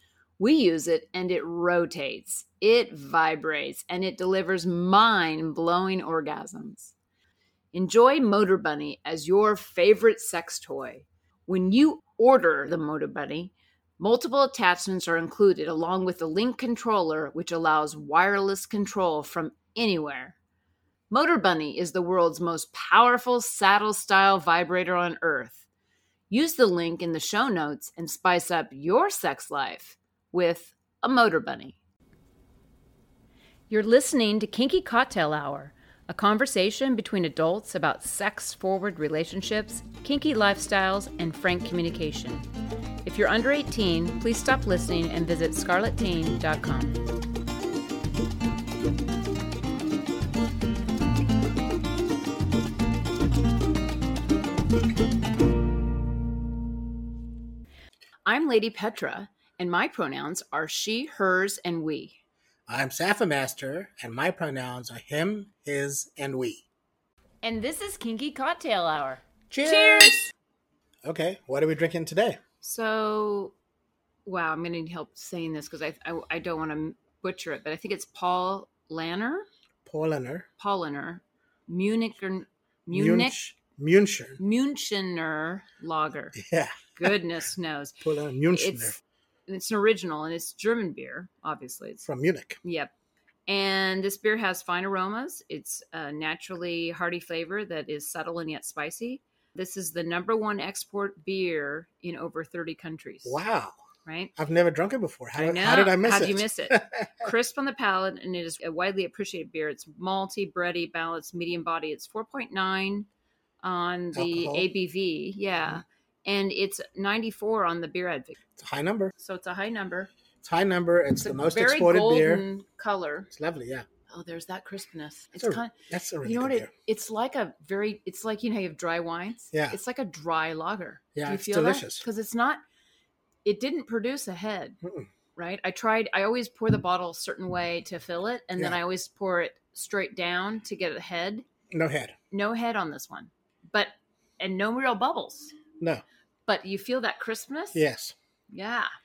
We use it and it rotates, it vibrates, and it delivers mind blowing orgasms. Enjoy Motor Bunny as your favorite sex toy. When you order the Motor Bunny, Multiple attachments are included, along with a link controller, which allows wireless control from anywhere. Motor Bunny is the world's most powerful saddle style vibrator on earth. Use the link in the show notes and spice up your sex life with a Motor Bunny. You're listening to Kinky Cocktail Hour, a conversation between adults about sex forward relationships, kinky lifestyles, and frank communication. If you're under 18, please stop listening and visit scarletteen.com. I'm Lady Petra, and my pronouns are she, hers, and we. I'm Safa Master, and my pronouns are him, his, and we. And this is Kinky Cocktail Hour. Cheers! Okay, what are we drinking today? So, wow, I'm going to need help saying this because I, I, I don't want to butcher it, but I think it's Paul Lanner, Paulaner. Pauliner, Munich, Munich, München. Münchener Lager. Yeah, Goodness knows. Paulaner. Münchener. It's, it's an original and it's German beer, obviously. It's From Munich. Yep. And this beer has fine aromas. It's a naturally hearty flavor that is subtle and yet spicy. This is the number one export beer in over 30 countries. Wow. Right? I've never drunk it before. How, know. how did I miss How'd it? you miss it? Crisp on the palate, and it is a widely appreciated beer. It's malty, bready, balanced, medium body. It's 4.9 on the Alcohol. Mm-hmm. ABV. Yeah. And it's 94 on the beer advocate. it's a high number. So it's a high number. It's a high number. It's, It's the a most very exported beer. golden color. It's lovely, yeah. Oh, there's that crispness. It's It's a- kind That's a really you know good what it, beer. it's like a very it's like you know how you have dry wines Yeah. it's like a dry lager Yeah, Do you it's feel delicious. because it's not it didn't produce a head Mm-mm. right i tried i always pour the bottle a certain way to fill it and then Yeah. i always pour it straight down to get a head No head. no head on this one but and no real bubbles No. but you feel that crispness Yes. yeah